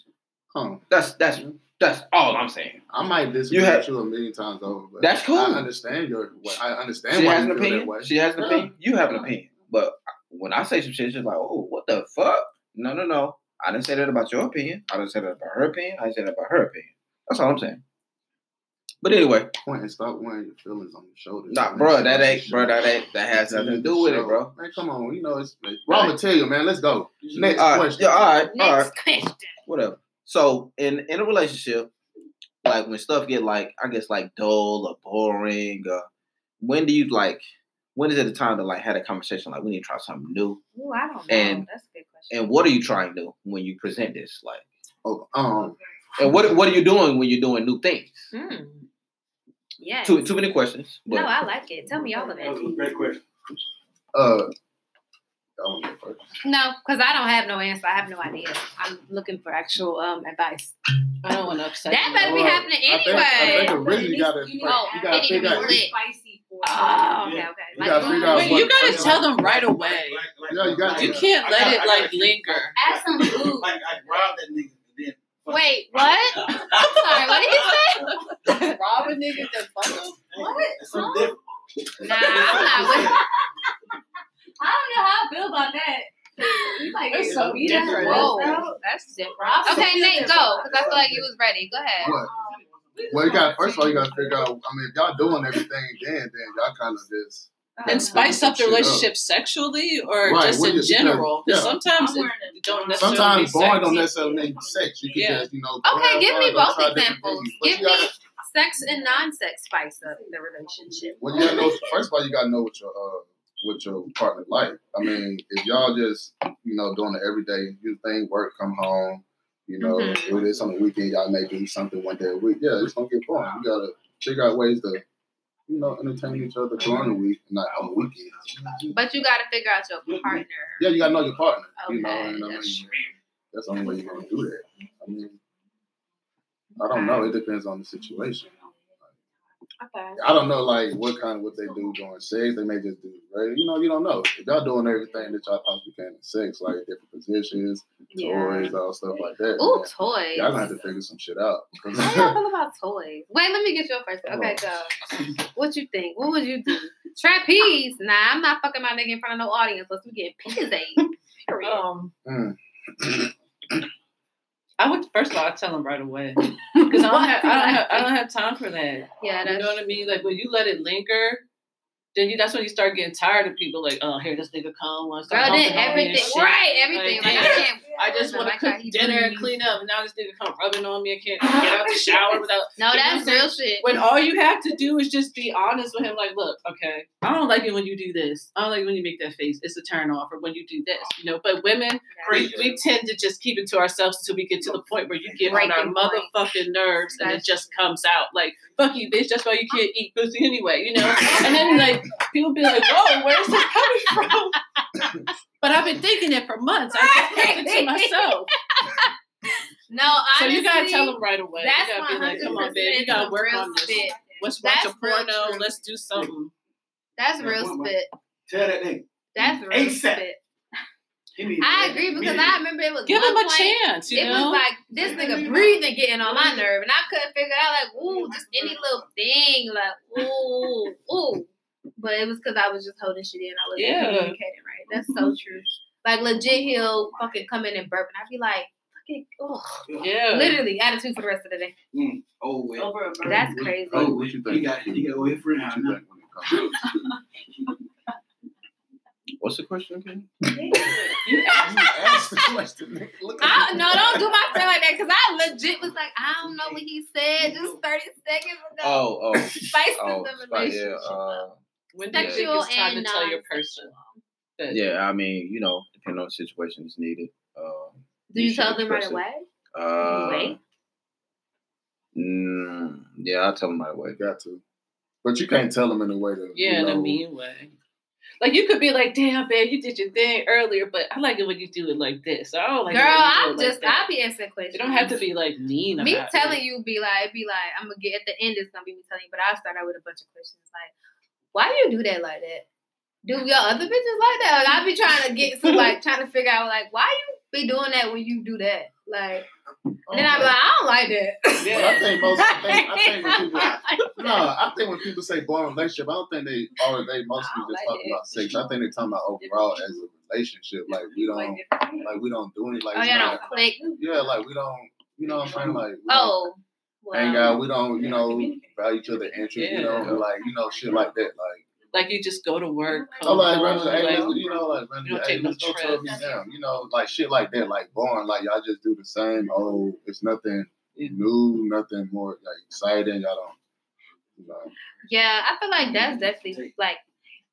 Huh. That's that's that's all I'm saying. I might disagree You had- with you a million times over, but That's cool. I understand your. what- I understand She why has you an feel that opinion. way. She has an Yeah. opinion. You have an Yeah. opinion. But when I say some shit, it's just like, oh, what the fuck? No, no, no. I didn't say that about your opinion. I didn't say that about her opinion. I said that about her opinion. That's all I'm saying. But anyway, Point and stop wearing your feelings on your shoulders. nah, Man, bro, shut that the ain't, shit. bro, that ain't, that has nothing to do with it, bro. Man, come on, you know it's it's raw material, man. Let's go. Next All right, question. yeah, all right, all right. Next question. whatever. So in in a relationship, like when stuff get like I guess like dull or boring, uh, when do you like when is it the time to like have a conversation like we need to try something new? Ooh, I don't know. And- That's a good question. And what are you trying to when you present this? Like Oh, um, and what what are you doing when you're doing new things? Hmm. yeah. Too too many questions. But No, I like it. Tell me all of That was it. a great question. uh, I want to go first. No, because I don't have no answer. I have no idea. I'm looking for actual um advice. I don't want to upset That you. better be Lord. happening I think- I anyway. think originally you gotta- you oh, gotta it need to figure be out- lit. spicy for Oh, okay, okay. You gotta Like, figure out Wait, what- you gotta tell them right away. Like, like, Yeah, you got like, to. You can't I let got- it I like got you. linger. Add some food. Like I robbed that nigga. and then- wait, what? I'm sorry, what did he say? Rob a nigga that fuck him? That's something different. Nah, I'm not with I don't know how I feel about that. You like It's so beat different. that Whoa, roll. that's different. Rob- Okay, Nate, go because I feel like you was ready. Go ahead. What? Well, you got first of all, you got to figure out. I mean, if y'all doing everything, then then y'all kind of just And spice up the Shit up. relationship sexually or Right, just what in is- general? 'Cause yeah. sometimes I'm it wearing a- don't necessarily sometimes be born don't sexy. necessarily mean sex. You can Yeah. just you know. Okay, grab give me one, go both try different examples. things. But Give you gotta- me sex and non-sex spice up the relationship. Well, you gotta know. First of all, you gotta know what your uh, what your partner like. I mean, if y'all just you know doing the everyday you thing, work, come home, you know, Mhm. do this on the weekend. Y'all may do something one day a week. Yeah, it's gonna get boring. You gotta figure out ways to you know entertain each other during the week, not on the weekends. But you got to figure out your partner. Yeah, you gotta know your partner. You know, Okay, and I mean, that's true. that's the only way you're gonna do that. I mean, I don't know. It depends on the situation. Okay. I don't know, like what kind of what they do during sex. They may just do, right? You know, you don't know. If y'all doing everything that y'all possibly can in sex, like different positions, Yeah. toys, all stuff like that. Ooh, man, toys. y'all gonna have to figure some shit out. How y'all feel about toys? Wait, let me get your first. Okay, go. What you think? What would you do? Trapeze? Nah, I'm not fucking my nigga in front of no audience unless we get pizzy. Period. Um, Mm. I would first of all I tell them right away because I don't have I don't have I don't have time for that. yeah, You that's know what I mean? Like when you let it linger, then you that's when you start getting tired of people. Like oh here this nigga come wants to girl. hump Then it on me and everything, shit. right? Everything. Like, Like, I can't. I just want to Like how cook he dinner and breathes. clean up. Now this nigga come rubbing on me. I can't get out the shower without. No, You know that's what I'm real shit. When all you have to do is just be honest with him. Like, look, okay, I don't like it when you do this. I don't like it when you make that face. It's a turn off, or when you do this. You know, but women we, we tend to just keep it to ourselves until we get to the point where you get on our Breaking point. motherfucking nerves and it just comes out like fuck you bitch that's why you can't eat pussy anyway you know and then like people be like whoa where's this coming from but I've been thinking it for months I just kept it to myself No, honestly, so you gotta tell them right away. that's you gotta be one like, hundred come on, percent babe, you gotta work real on this. spit. Let's watch That's a real porno. true. Let's do something. That's Yeah, real one- one. spit. Tell that nigga. That's real ASAP. spit. He need I to- agree because Yeah. I remember it was Give one them a point, chance, you it know. Mm-hmm. was like this nigga breathing getting on my nerve, and I couldn't figure out like, ooh, just any Mm-hmm. little thing, like ooh, ooh. But it was because I was just holding shit in. I wasn't Yeah. Mm-hmm. communicating right. That's so true. Like legit, he'll fucking come in and burp, and I'd be like, fucking, oh, yeah. literally attitude for the rest of the day. Oh, well. Over a bird. That's crazy. Oh, what you think? You got- you got away from What him, you think when it comes? What's the question again? You asked- You asked the question. nigga. Look at I, you. no, don't do my friend like that because I legit was like, I don't know what he said just thirty seconds ago. Oh, oh, Spice oh, them but yeah, uh, When do you think Sexual it's time to and uh, tell your non-sexual. person? That, yeah. I mean, you know, depending on the situation, it's needed. Uh, Do you tell should them right express it. away? Uh, Wait. mm, yeah, I'll tell them right away. You got to. But you can't tell them in a way that Yeah, you in know, a mean way. Like you could be like, "Damn, babe, you did your thing earlier, but I like it when you do it like this. I don't like Girl, it when you do it I'm like just, that." I'll be asking questions. You don't have to be like mean. Me about telling it. you be like, be like, I'm gonna get at the end. It's gonna be me telling you, but I'll start out with a bunch of questions like, why do you do that like that? Do your other bitches like that? Like, I'll be trying to get some, like, trying to figure out, like, why you be doing that when you do that? Like, oh, and then I'm like, I don't like that. But I think most. I think, I think when people. No, I think when people say boring relationship, I don't think they are. They mostly just Oh, like talking it. about sex. I think they're talking about overall as a relationship. Like we don't. Like we don't do any. Like oh, it's yeah, not- don't click. Yeah, like we don't, you know what I'm saying? Like, we don't Oh, well, hang out, we don't, you know, value each other interests, you know, Yeah. like, you know, shit like that. Like, like you just go to work. oh, Oh, come like, home, brother, hey, like, let's- you know, like, brother, You don't hey, take let's no go tell me trips. down, you know, like shit like that, like boring, like y'all just do the same. Oh, it's nothing Yeah. new, nothing more like exciting. Y'all don't, you know, yeah, I feel like that's definitely, like,